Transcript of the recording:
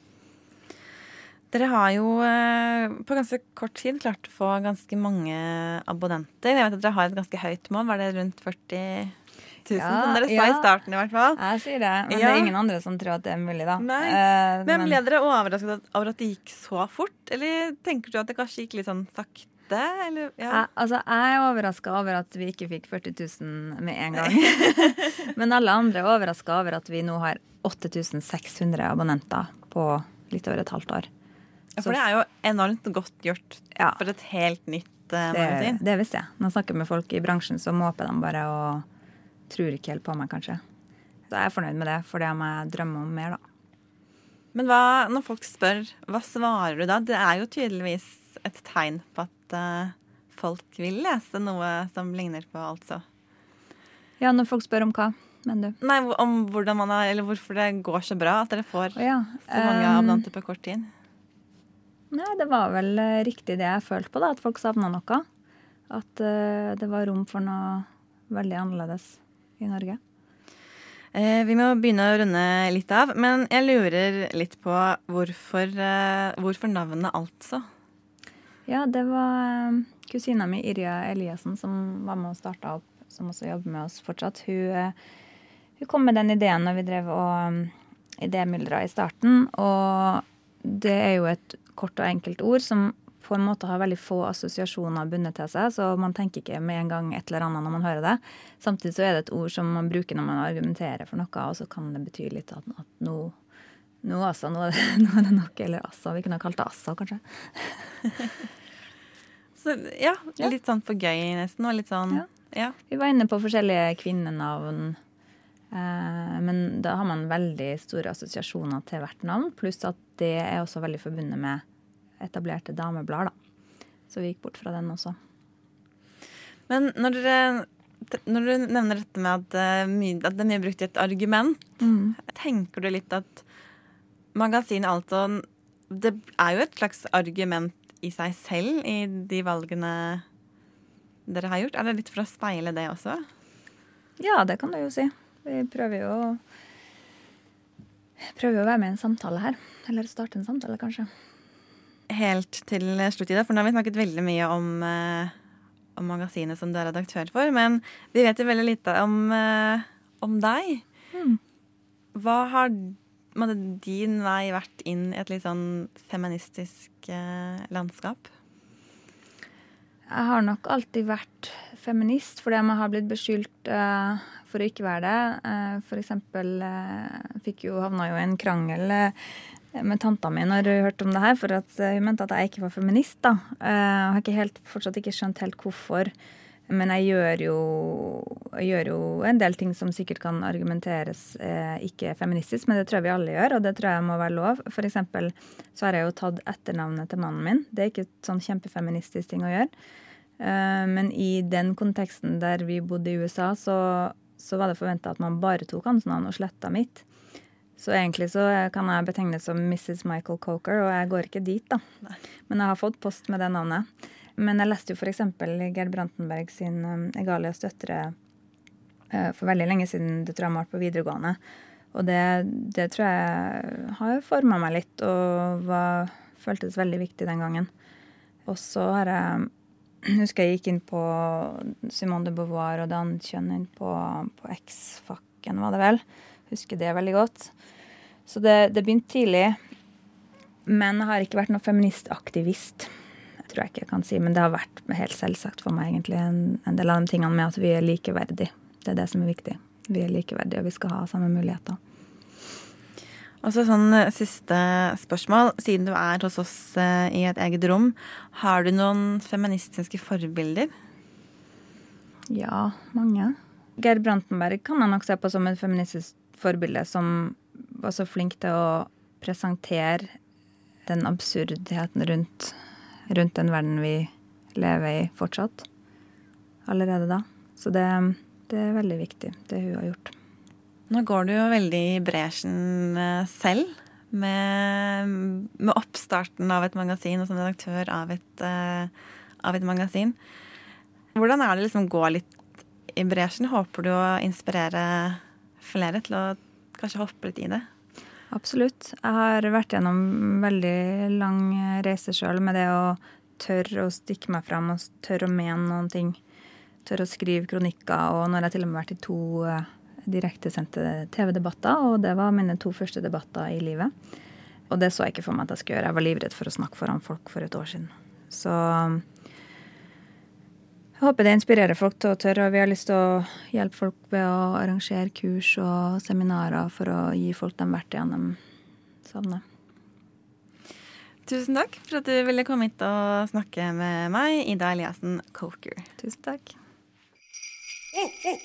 Dere har jo eh, på ganske kort tid klart å få ganske mange abonnenter. Jeg vet at dere har et ganske høyt mål. Var det rundt 40 000, Ja, som dere sa ja. i starten i hvert fall? Jeg sier det, men det er ingen andre som tror at det er mulig, da. Nei. Eh, Men ble dere overrasket over at det gikk så fort? Eller tenker du at det kanskje gikk litt sånn sakte? Eller, ja. Jeg, altså, jeg er overraska over at vi ikke fikk 40 000 med en gang. Men alle andre er overraska over at vi nå har 8600 abonnenter på litt over et halvt år. Ja, For det er jo enormt godt gjort Ja. for et helt nytt uh, magasin. det visste jeg. Når jeg snakker med folk i bransjen, så måper de bare og tror ikke helt på meg, kanskje. Så jeg er fornøyd med det, for det må jeg drømme om mer, da. Men hva, når folk spør, hva svarer du da? Det er jo tydeligvis et tegn på at uh, folk vil lese noe som ligner på altså. Ja, når folk spør om hva, mener du? Nei, om hvordan man har, eller hvorfor det går så bra at dere får oh, ja. så mange Um, abonnenter på kort tid. Nei, det var vel eh, riktig det jeg følte på, da. At folk savna noe. At uh, det var rom for noe veldig annerledes i Norge. Eh, vi må begynne å runde litt av, men jeg lurer litt på hvorfor, eh, hvorfor navnet, altså? Ja, det var kusina mi Irja Eliassen som var med og starta opp, som også jobber med oss fortsatt. Hun, hun kom med den ideen når vi drev og um, idémyldra i starten. Og det er jo et kort og enkelt ord som på en måte har veldig få assosiasjoner bundet til seg, så man tenker ikke med en gang et eller annet når man hører det. Samtidig så er det et ord som man bruker når man argumenterer for noe, og så kan det bety litt at, at nå nå, altså, nå, er det, nå er det nok. Eller Assa. Vi kunne ha kalt det Assa, kanskje. Så ja, Ja. litt sånn for gøy nesten, og litt sånn Ja. ja. Vi var inne på forskjellige kvinnenavn. Eh, men da har man veldig store assosiasjoner til hvert navn. Pluss at det er også veldig forbundet med etablerte dameblader. Da. Så vi gikk bort fra den også. Men når dere, når dere nevner dette med at, mye, at det er mye brukt i et argument, tenker du litt at magasinet altså Det er jo et slags argument i seg selv i de valgene dere har gjort. Er det litt for å speile det også? Ja, det kan du jo si. Vi prøver jo å Prøver å være med i en samtale her. Eller starte en samtale, kanskje. Helt til slutt Ida, for nå har vi snakket veldig mye om, eh, om magasinet som du er redaktør for, men vi vet jo veldig lite om, eh, om deg. Mm. Hva har måtte, din vei vært inn i et litt sånn feministisk eh, landskap? Jeg har nok alltid vært feminist fordi jeg har blitt beskyldt eh, for å ikke være det. F.eks. for eksempel eh, fikk jo, havna jo i en krangel eh, med tanta mi når hun hørte om det her, for at eh, hun mente at jeg ikke var feminist. da. Eh, Jeg har ikke helt, fortsatt ikke skjønt helt hvorfor. Men jeg gjør jo, jeg gjør jo en del ting som sikkert kan argumenteres eh, ikke feministisk, men det tror jeg vi alle gjør, og det tror jeg må være lov. For eksempel så har jeg jo tatt etternavnet til mannen min. Det er ikke et sånn kjempefeministisk ting å gjøre. Eh, men i den konteksten der vi bodde i USA, så, så var det forventa at man bare tok hans navn og sletta mitt. Så egentlig så kan jeg betegnes som Mrs. Michael Coker, og jeg går ikke dit, da. Men jeg har fått post med det navnet. Men jeg leste jo f.eks. Gerd Brantenberg sin um, Egalias døtre eh, for veldig lenge siden. Det tror jeg var på videregående. Og det, det tror jeg har forma meg litt, og var, føltes veldig viktig den gangen. Og så har jeg husker jeg gikk inn på Simone de Beauvoir og Dan kjønn inn på, på X-fakken, var det vel. Husker det veldig godt. Så det, det begynte tidlig. Men jeg har ikke vært noen feministaktivist. Jeg tror jeg ikke jeg kan si, men det har vært helt selvsagt for meg egentlig en, en del av de tingene med at vi er likeverdige. Det er det som er viktig. Vi er likeverdige, og vi skal ha samme muligheter. Og så sånn eh, siste spørsmål. Siden du er hos oss eh, i et eget rom, har du noen feministiske forbilder? Ja, mange. Geir Brantenberg kan jeg nok se på som et feministisk forbilde som var så flink til å presentere den absurdheten rundt, rundt den verden vi lever i fortsatt. Allerede da. Så det, det er veldig viktig, det hun har gjort. Nå går du jo veldig i bresjen eh, selv med, med oppstarten av et magasin og som redaktør av et, eh, av et magasin. Hvordan er det liksom å gå litt i bresjen? Håper du å inspirere flere til å kanskje hoppe litt i det? Absolutt. Jeg har vært gjennom veldig lang reise sjøl med det å tørre å stikke meg fram og tørre å mene noen ting. Tørre å skrive kronikker. Og har jeg til og med vært i to eh, direktesendte TV-debatter, og det var mine to første debatter i livet. Og det så jeg ikke for meg at jeg skulle gjøre. Jeg var livredd for å snakke foran folk for et år siden. Så jeg håper det inspirerer folk til å tørre, og vi har lyst til å hjelpe folk ved å arrangere kurs og seminarer for å gi folk de verktøyene de savner. Tusen takk for at du ville komme hit og snakke med meg, Ida Eliassen Coker. Tusen takk.